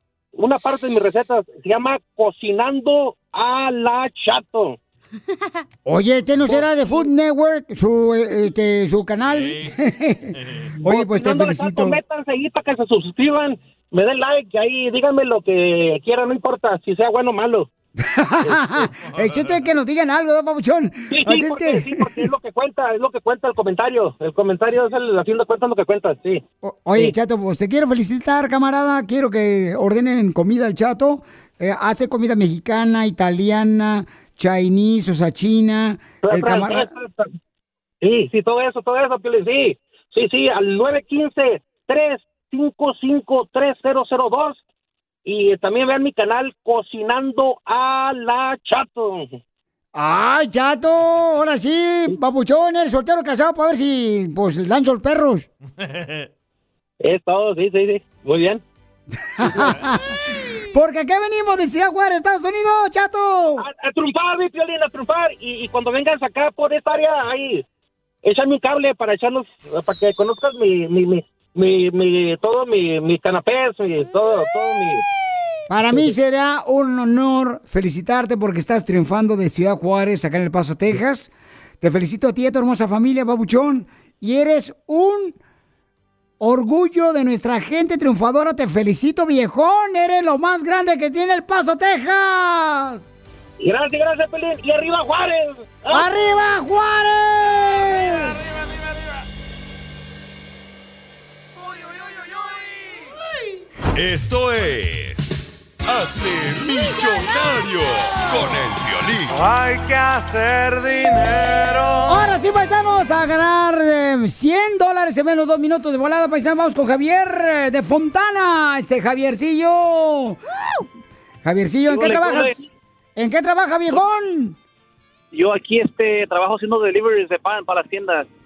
una parte de mis recetas se llama Cocinando a la Chato. Oye, este no será de Food Network, su, este, su canal. Oye, pues te la felicito. Métanse ahí para que se suscriban, me den like, ahí díganme lo que quieran, no importa si sea bueno o malo. El chiste es que nos digan algo, ¿no, Papuchón? Sí, sí, Así es porque, que... sí, porque es lo que cuenta, es lo que cuenta el comentario. El comentario es el, a fin de cuentas lo que cuenta, sí. Oye, Sí. Chato, pues te quiero felicitar, camarada. Quiero que ordenen comida al Chato. Eh, hace comida mexicana, italiana, chinese, o sea, china. El camarada... Sí, sí, todo eso, todo eso, sí. Sí, sí, al 915-355-3002. Y también vean mi canal Cocinando a la Chato. ¡Ay, Chato! Ahora sí, papuchón, eres soltero casado para ver si, pues, lanzo los perros. Es todo, sí, sí, sí. Muy bien. Porque aquí venimos de Ciudad Juárez, Estados Unidos, Chato. A, a triunfar, mi Piolín, a triunfar. Y, y cuando vengas acá por esta área, ahí, échame un cable para echarnos, para que conozcas mi, mi, mi, mi, mi- todo mi, mi canapés, mi, todo, todo mi... Para mí será un honor felicitarte porque estás triunfando de Ciudad Juárez, acá en El Paso, Texas. Te felicito a ti y a tu hermosa familia, Papuchón. Y eres un orgullo de nuestra gente triunfadora. Te felicito, viejón. Eres lo más grande que tiene El Paso, Texas. Gracias, gracias, Pelín. Y arriba Juárez. ¿Ah? ¡Arriba, Juárez! Esto es. Hazte millonario con el violín. Hay que hacer dinero. Ahora sí, paisanos, a ganar eh, 100 dólares en menos de dos minutos de volada, paisanos. Vamos con Javier eh, de Fontana. Este Javiercillo. Javiercillo, ¿en qué trabajas? ¿En qué trabaja, viejón? Yo aquí este trabajo haciendo deliveries de pan para las tiendas.